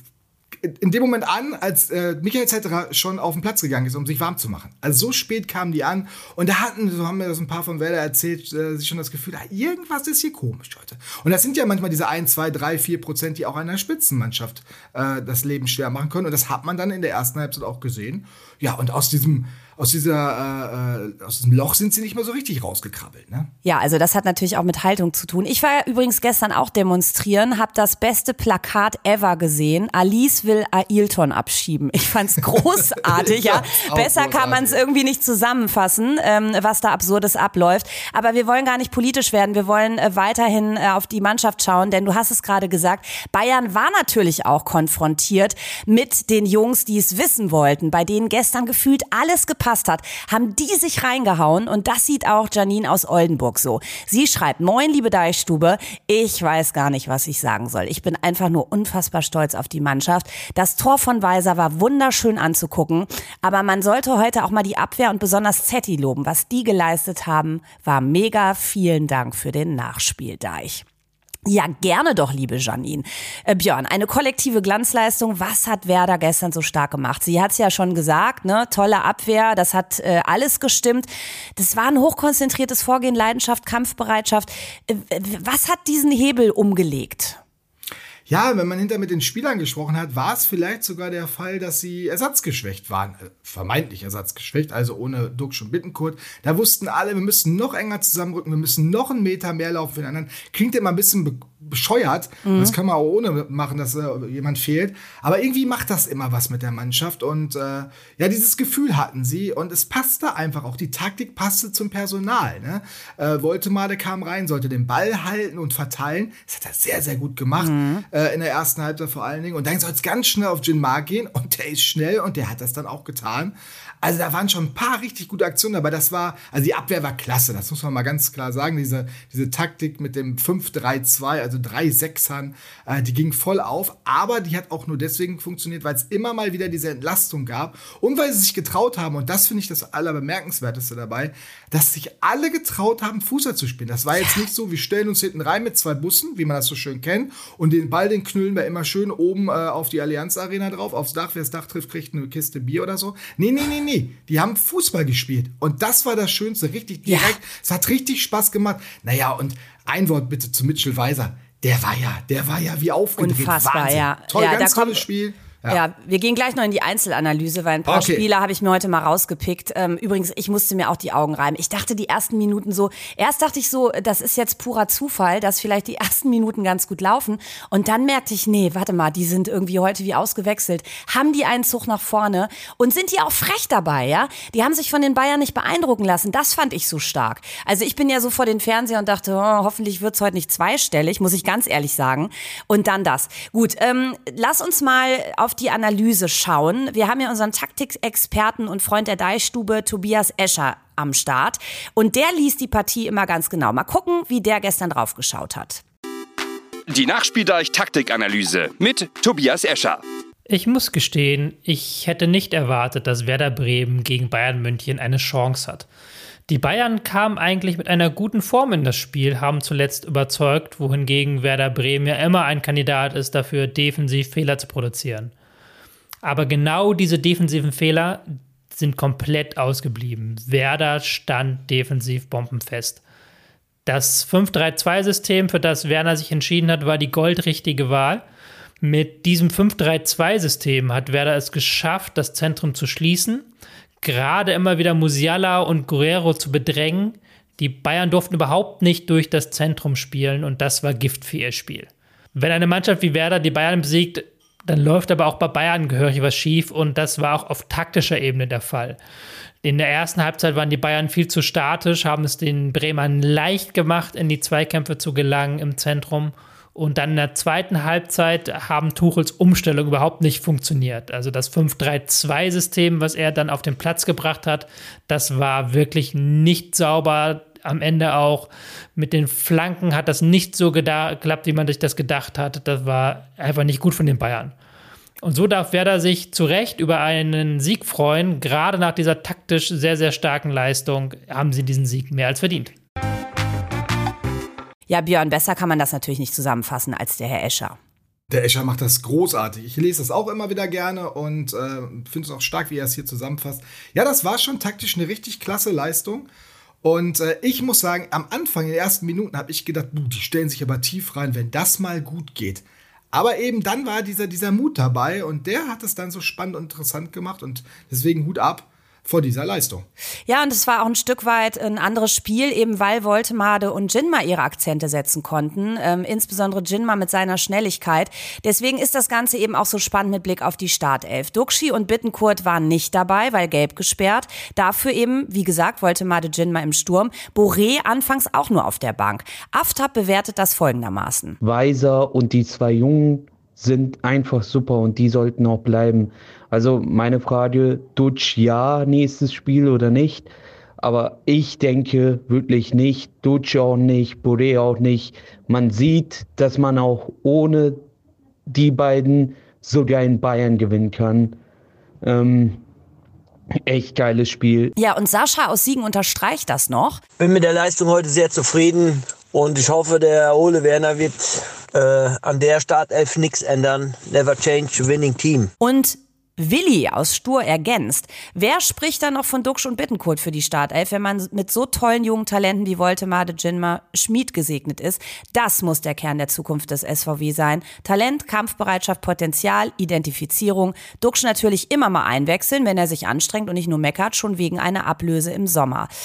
in dem Moment an, als äh, Michael Zetterer schon auf den Platz gegangen ist, um sich warm zu machen. Also so spät kamen die an und da hatten, so haben mir das ein paar von Werder erzählt, äh, sich schon das Gefühl, ah, irgendwas ist hier komisch heute. Und das sind ja manchmal diese 1, 2, 3, 4 Prozent, die auch einer Spitzenmannschaft äh, das Leben schwer machen können. Und das hat man dann in der ersten Halbzeit auch gesehen. Ja, und aus diesem aus, dieser, äh, aus diesem Loch sind sie nicht mehr so richtig rausgekrabbelt. Ne? Ja, also das hat natürlich auch mit Haltung zu tun. Ich war ja übrigens gestern auch demonstrieren, habe das beste Plakat ever gesehen. Alice will Ailton abschieben. Ich fand's großartig. ja, Besser großartig. kann man es irgendwie nicht zusammenfassen, ähm, was da absurdes abläuft. Aber wir wollen gar nicht politisch werden. Wir wollen äh, weiterhin äh, auf die Mannschaft schauen, denn du hast es gerade gesagt, Bayern war natürlich auch konfrontiert mit den Jungs, die es wissen wollten, bei denen gestern gefühlt alles gepasst gepasst hat, haben die sich reingehauen und das sieht auch Janine aus Oldenburg so. Sie schreibt, moin liebe Deichstube, ich weiß gar nicht, was ich sagen soll. Ich bin einfach nur unfassbar stolz auf die Mannschaft. Das Tor von Weiser war wunderschön anzugucken, aber man sollte heute auch mal die Abwehr und besonders Zetti loben. Was die geleistet haben, war mega. Vielen Dank für den Nachspieldeich. Ja, gerne doch, liebe Janine. Äh, Björn, eine kollektive Glanzleistung. Was hat Werder gestern so stark gemacht? Sie hat es ja schon gesagt, ne? Tolle Abwehr, das hat äh, alles gestimmt. Das war ein hochkonzentriertes Vorgehen, Leidenschaft, Kampfbereitschaft. Äh, was hat diesen Hebel umgelegt? Ja, wenn man hinter mit den Spielern gesprochen hat, war es vielleicht sogar der Fall, dass sie ersatzgeschwächt waren. Äh, vermeintlich ersatzgeschwächt, also ohne Duxch und Bittenkurt. Da wussten alle, wir müssen noch enger zusammenrücken, wir müssen noch einen Meter mehr laufen für den anderen. Klingt immer ein bisschen bescheuert. Mhm. Das kann man auch ohne machen, dass äh, jemand fehlt. Aber irgendwie macht das immer was mit der Mannschaft. Und äh, ja, dieses Gefühl hatten sie. Und es passte einfach auch. Die Taktik passte zum Personal. Ne? Äh, Woltemade kam rein, sollte den Ball halten und verteilen. Das hat er sehr, sehr gut gemacht. Mhm. Äh, in der ersten Halbzeit vor allen Dingen. Und dann soll es ganz schnell auf Jin Ma gehen. Und der ist schnell und der hat das dann auch getan. Also da waren schon ein paar richtig gute Aktionen dabei. Das war, also die Abwehr war klasse, das muss man mal ganz klar sagen. Diese, diese Taktik mit dem 5-3-2, also drei Sechsern, äh, die ging voll auf. Aber die hat auch nur deswegen funktioniert, weil es immer mal wieder diese Entlastung gab und weil sie sich getraut haben. Und das finde ich das Allerbemerkenswerteste dabei, dass sich alle getraut haben, Fußball zu spielen. Das war jetzt nicht so, wir stellen uns hinten rein mit zwei Bussen, wie man das so schön kennt, und den Ball, den knüllen wir immer schön oben äh, auf die Allianz Arena drauf, aufs Dach. Wer das Dach trifft, kriegt eine Kiste Bier oder so. Nee, nee, nee, nee nee, die haben Fußball gespielt. Und das war das Schönste, richtig direkt. Ja. Es hat richtig Spaß gemacht. Naja, und ein Wort bitte zu Mitchell Weiser. Der war ja, der war ja wie aufgedreht. Unfassbar, Wahnsinn. ja. Toll, ja, ganz tolles Spiel. Ja. ja. wir gehen gleich noch in die Einzelanalyse, weil ein paar okay. Spieler habe ich mir heute mal rausgepickt. Ähm, übrigens, ich musste mir auch die Augen reiben. Ich dachte die ersten Minuten so, erst dachte ich so, das ist jetzt purer Zufall, dass vielleicht die ersten Minuten ganz gut laufen. Und dann merkte ich, nee, warte mal, die sind irgendwie heute wie ausgewechselt. Haben die einen Zug nach vorne und sind die auch frech dabei, ja? Die haben sich von den Bayern nicht beeindrucken lassen. Das fand ich so stark. Also ich bin ja so vor den Fernseher und dachte, oh, hoffentlich wird's heute nicht zweistellig, muss ich ganz ehrlich sagen. Und dann das. Gut, ähm, lass uns mal auf auf die Analyse schauen. Wir haben ja unseren Taktikexperten und Freund der Deichstube Tobias Escher am Start. Und der liest die Partie immer ganz genau. Mal gucken, wie der gestern drauf geschaut hat. Die Nachspieldeich-Taktikanalyse mit Tobias Escher. Ich muss gestehen, ich hätte nicht erwartet, dass Werder Bremen gegen Bayern München eine Chance hat. Die Bayern kamen eigentlich mit einer guten Form in das Spiel, haben zuletzt überzeugt, wohingegen Werder Bremen ja immer ein Kandidat ist, dafür defensiv Fehler zu produzieren. Aber genau diese defensiven Fehler sind komplett ausgeblieben. Werder stand defensiv bombenfest. Das 5-3-2-System, für das Werner sich entschieden hat, war die goldrichtige Wahl. Mit diesem 5-3-2-System hat Werder es geschafft, das Zentrum zu schließen, gerade immer wieder Musiala und Guerrero zu bedrängen. Die Bayern durften überhaupt nicht durch das Zentrum spielen und das war Gift für ihr Spiel. Wenn eine Mannschaft wie Werder die Bayern besiegt, dann läuft aber auch bei Bayern gehörig was schief und das war auch auf taktischer Ebene der Fall. In der ersten Halbzeit waren die Bayern viel zu statisch, haben es den Bremern leicht gemacht, in die Zweikämpfe zu gelangen im Zentrum. Und dann in der zweiten Halbzeit haben Tuchels Umstellung überhaupt nicht funktioniert. Also das 5-3-2-System, was er dann auf den Platz gebracht hat, das war wirklich nicht sauber. Am Ende auch mit den Flanken hat das nicht so geklappt, wie man sich das gedacht hat. Das war einfach nicht gut von den Bayern. Und so darf Werder sich zu Recht über einen Sieg freuen. Gerade nach dieser taktisch sehr, sehr starken Leistung haben sie diesen Sieg mehr als verdient. Ja, Björn, besser kann man das natürlich nicht zusammenfassen als der Herr Escher. Der Escher macht das großartig. Ich lese das auch immer wieder gerne und äh, finde es auch stark, wie er es hier zusammenfasst. Ja, das war schon taktisch eine richtig klasse Leistung. Und äh, ich muss sagen, am Anfang, in den ersten Minuten, habe ich gedacht, die stellen sich aber tief rein, wenn das mal gut geht. Aber eben dann war dieser, dieser Mut dabei und der hat es dann so spannend und interessant gemacht und deswegen Hut ab vor dieser Leistung. Ja, und es war auch ein Stück weit ein anderes Spiel, eben weil Voltemade und Jinma ihre Akzente setzen konnten, ähm, insbesondere Jinma mit seiner Schnelligkeit. Deswegen ist das Ganze eben auch so spannend mit Blick auf die Startelf. Duxi und Bittenkurt waren nicht dabei, weil gelb gesperrt. Dafür eben, wie gesagt, Voltemade Jinma im Sturm. Boré anfangs auch nur auf der Bank. Aftab bewertet das folgendermaßen. Weiser und die zwei Jungen sind einfach super und die sollten auch bleiben. Also meine Frage, Dutsch ja, nächstes Spiel oder nicht? Aber ich denke wirklich nicht, Dutsch auch nicht, Boré auch nicht. Man sieht, dass man auch ohne die beiden sogar in Bayern gewinnen kann. Ähm, echt geiles Spiel. Ja, und Sascha aus Siegen unterstreicht das noch. Bin mit der Leistung heute sehr zufrieden und ich hoffe, der Ole Werner wird äh, an der Startelf nichts ändern. Never change winning team. Und Willi aus Stur ergänzt. Wer spricht da noch von Duxch und Bittenkurt für die Startelf, wenn man mit so tollen jungen Talenten wie Woltemade Jinma Schmid gesegnet ist? Das muss der Kern der Zukunft des SVW sein. Talent, Kampfbereitschaft, Potenzial, Identifizierung. Duxch natürlich immer mal einwechseln, wenn er sich anstrengt und nicht nur meckert, schon wegen einer Ablöse im Sommer.